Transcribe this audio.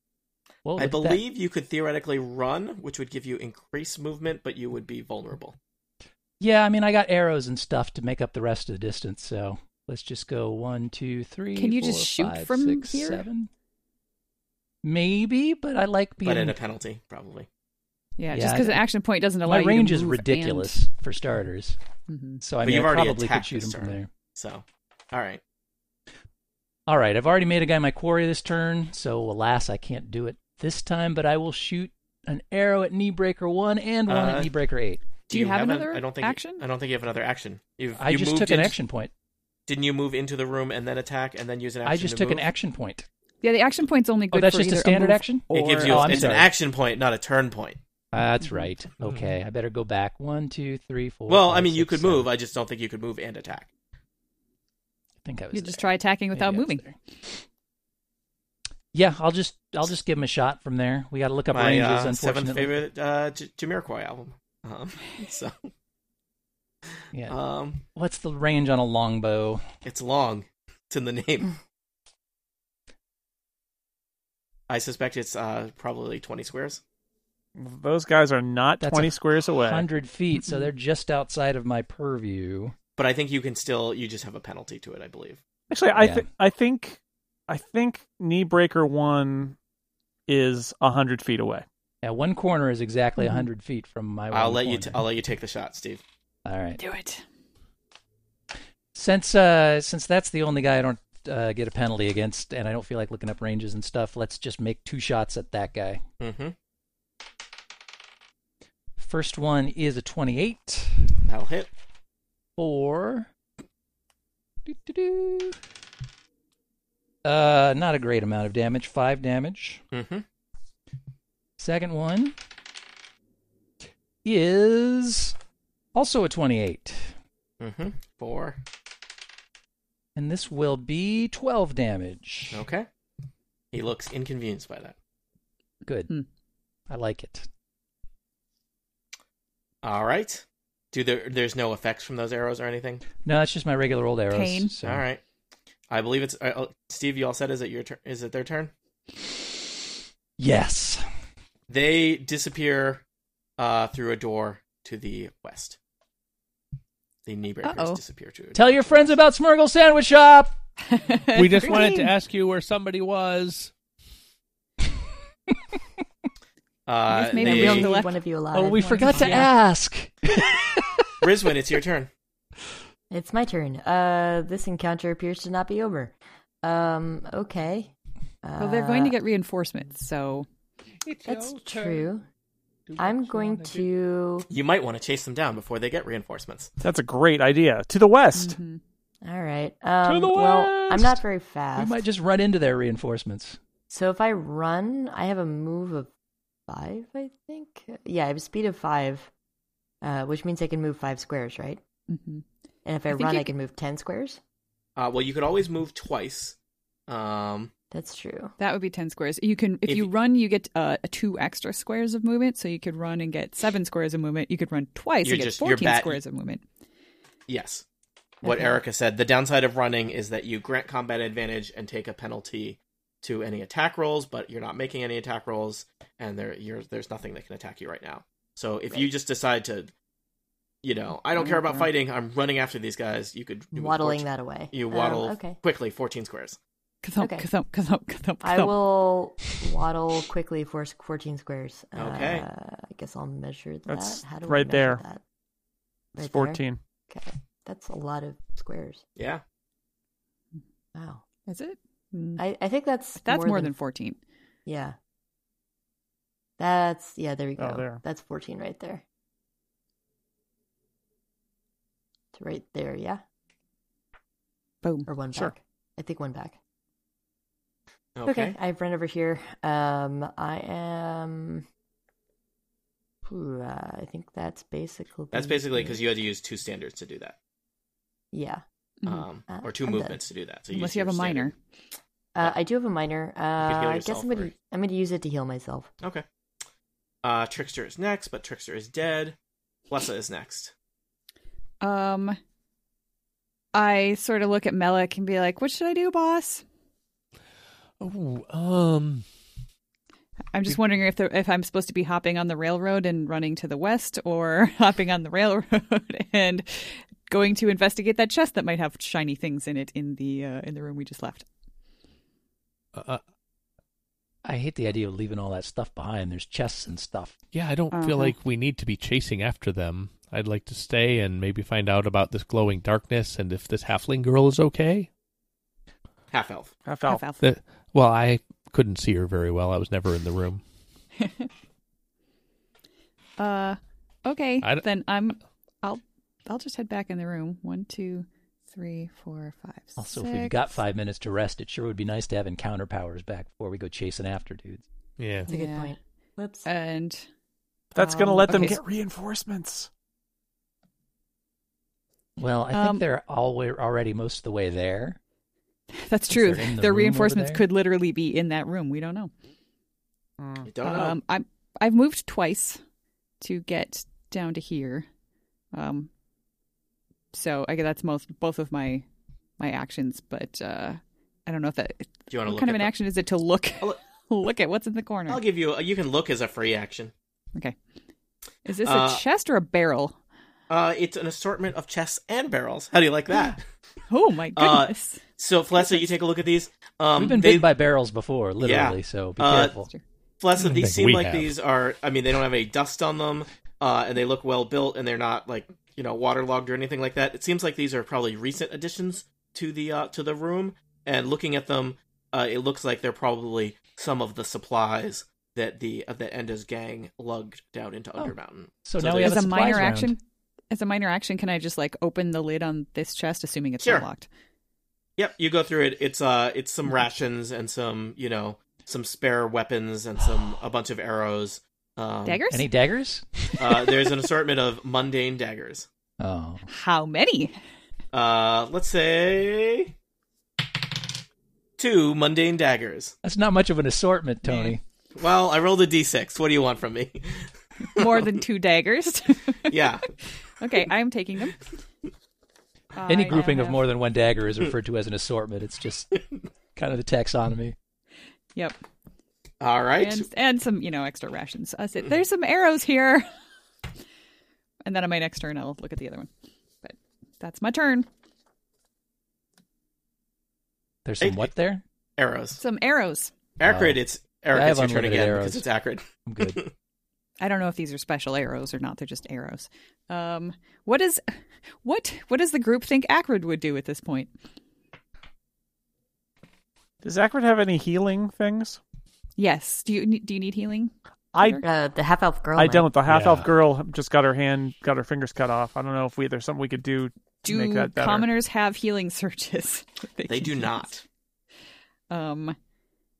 Well, I with Oh, that- believe you could theoretically run, which would give you increased movement, but you would be vulnerable. Yeah, I mean, I got arrows and stuff to make up the rest of the distance, so let's just go one, two, three. Can you four, just shoot five, from six, here? seven. Maybe, but I like being. But at a penalty, probably. Yeah, Yeah, just because I- an action point doesn't allow my you to range is move ridiculous for starters, and- Mhm. so I But mean, you've I already probably could attacked shoot him this from turn. there. So, all right. All right, I've already made a guy my quarry this turn, so alas, I can't do it this time. But I will shoot an arrow at Kneebreaker one and one Uh, at Kneebreaker eight. Do you have an- another I don't think action? I don't think you have another action. You've, I you just moved took an into- action point. Didn't you move into the room and then attack and then use an action? I just to took an move? action point. Yeah, the action point's only good Oh, that's for just a either standard move action? Or, It gives you. oh, a- I'm it's sorry. an action point, not a turn point. That's right. Okay, I better go back. One, two, three, four. well, I five, mean, you six, could seven. move. I just don't think you could move and attack. I think I was. You just there. try attacking Maybe without I was moving. there. Yeah, I'll just I'll just give him a shot from there. We got to look up My ranges. uh, seventh unfortunately, favorite uh, J- Jamiroquai album. Um, so, yeah. um, What's the range on a longbow? It's long. It's in the name. I suspect it's uh, probably 20 squares. Those guys are not That's 20 a squares away. Hundred feet, so they're just outside of my purview. But I think you can still, you just have a penalty to it, I believe. Actually, I Yeah. th- I think I think Kneebreaker One is hundred feet away. Yeah, one corner is exactly hundred feet from my. I'll one let you, corner. t- I'll let you take the shot, Steve. All right. Do it. Since uh, since that's the only guy I don't uh, get a penalty against, and I don't feel like looking up ranges and stuff, let's just make two shots at that guy. Mm-hmm. First one is a twenty-eight. That'll hit. four. Doo-doo-doo. Uh, not a great amount of damage. Five damage. Mm-hmm. Second one is also a twenty-eight, Mm-hmm. Four. and this will be twelve damage. Okay. He looks inconvenienced by that. Good. Hmm. I like it. All right. Do there, there's no effects from those arrows or anything? No, it's just my regular old arrows. Pain. so- All right. I believe it's, uh, uh, Steve, you all said, is it your turn? Is it their turn? Yes. They disappear uh, through a door to the west. The knee breakers Uh-oh. disappear to a Tell door. your friends about Smurgle Sandwich Shop. We just wanted to Green. ask you where somebody was. Uh, You just made And they- a we real only need left. one of you alive. Oh, we One of forgot you to dead. ask. Rizwin, it's your turn. It's my turn. Uh, this encounter appears to not be over. Um, okay. Uh, Well, they're going to get reinforcements, so That's true. I'm going to. You might want to chase them down before they get reinforcements. That's a great idea. To the west. Mhm. All right. Um, the well, I'm west! not very We fast. might just run into their reinforcements. So if I run, I have a move of five, I think. Yeah, I have a speed of five, uh, which means I can move five squares, right? Mhm. And if I I, think run, you I can move ten squares. Uh, well, you could always move twice. Um, That's true. that would be ten squares. You can, if, If- you run, you get uh, two extra squares of movement. So you could run and get seven squares of movement. You could run twice You're and just- get you're fourteen bat- squares of movement. yes. What Okay. Erica said. The downside of running is that you grant combat advantage and take a penalty to any attack rolls, but you're not making any attack rolls, and there you're, there's nothing that can attack you right now. So if you just decide to, you know, I don't care about Okay. fighting. I'm running after these guys. You could you would Waddling fortune- that away. You Um, waddle okay. quickly, 14 squares. Ka-thump, Okay. ka-thump, ka-thump, ka-thump, I ka-thump. will waddle quickly for s- 14 squares. Okay. Uh, I guess I'll measure that. That's How do I right there. measure That? It's Right there? 14. Okay. That's a lot of squares. Yeah. Wow. Is it? Mm. I, I think that's That's more, than, fourteen. Yeah. That's yeah, there we Oh, go. there. That's 14 right there. It's right there, yeah. Boom. Or one Sure. back. I think one back. Okay. Okay. I've run over here. Um I am Ooh, uh, I think that's basically That's basically Mm-hmm. because you had to use two standards to do that, Yeah. Mhm. um, Uh, or 2 I'm done. movements to do that. So Unless use you have your a minor. standard. Uh, I do have a minor. Uh, can heal I guess yourself I'm gonna or- I'm gonna use it to heal myself. Okay. Uh, Trickster is next, but Trickster is dead. Blessa is next. Um, I sort of look at Melek and be like, "What should I do, boss?" Oh, um, I'm just wondering if the, if I'm supposed to be hopping on the railroad and running to the west, or hopping on the railroad and going to investigate that chest that might have shiny things in it in the uh, in the room we just left. uh, I hate the idea of leaving all that stuff behind. There's chests and stuff. yeah, I don't Uh-huh. feel like we need to be chasing after them. I'd like to stay and maybe find out about this glowing darkness and if this halfling girl is okay. Half elf. Half elf. Half-elf. That, well, I couldn't see her very well. I was never in the room. Uh, okay. I d- Then I'm. I'll. I'll just head back in the room. One, two, three, four, five, six. Also, if we've got five minutes to rest, it sure would be nice to have encounter powers back before we go chasing after dudes. Yeah. That's a good Yeah. point. Whoops. And That's going to Um, let them okay. get reinforcements. Well, I Um, think they're all we're already most of the way there. that's Is true. there in the Their room over reinforcements there? could literally be in that room. We don't know. You don't know. Um, I'm. I've moved twice to get down to here. Um. So I guess that's most both of my my actions, but uh, I don't know if that. Do you want to What look kind at of an the- action is it to look? I'll look- look at what's in the corner. I'll give you. You can look as a free action. Okay. Is this Uh, a chest or a barrel? Uh, it's an assortment of chests and barrels. How do you like that? Oh my Uh, goodness. so, Flessa, you take a look at these. Um, We've been they, bitten by barrels before, literally. So be Uh, careful. Flessa, I these think seem we like have. these are. I mean, they don't have any dust on them, uh, and they look well built, and they're not like you know waterlogged or anything like that. It seems like these are probably recent additions to the uh, to the room. And looking at them, uh, it looks like they're probably some of the supplies that the of the Enda's gang lugged down into Oh. Undermountain. So now we there's- have as a a minor supplies round. action, as a minor action, can I just like open the lid on this chest, assuming it's Sure. not locked? Yep, you go through it. It's uh, it's some rations and some you know some spare weapons and some a bunch of arrows. Um, Daggers? Any daggers? uh, there's an assortment of mundane daggers. Oh, How many? Uh, let's say two mundane daggers. that's not much of an assortment, Tony. Well, I rolled a d6. What do you want from me? More than two daggers. yeah, okay, I'm taking them. I Any now grouping of have- more than one dagger is referred to as an assortment. It's just kind of the taxonomy. Yep. all right. And, and some, you know, extra rations. I said, There's some arrows here. And then on my next turn, I'll look at the other one. But that's my turn. There's some Hey, what there? Arrows. Some arrows. Acrid. It's Eric. I It's your have turn unlimited again arrows. because it's acrid. I'm good. I don't know if these are special arrows or not. They're just arrows. Um, what is what what does the group think Acrid would do at this point? Does Akron have any healing things? Yes. Do you do you need healing? I Uh, the half elf girl. I might. don't. The half elf Yeah. girl just got her hand, got her fingers cut off. I don't know if we there's something we could do to Do make that better. commoners have healing searches? that They can do use? not. Um.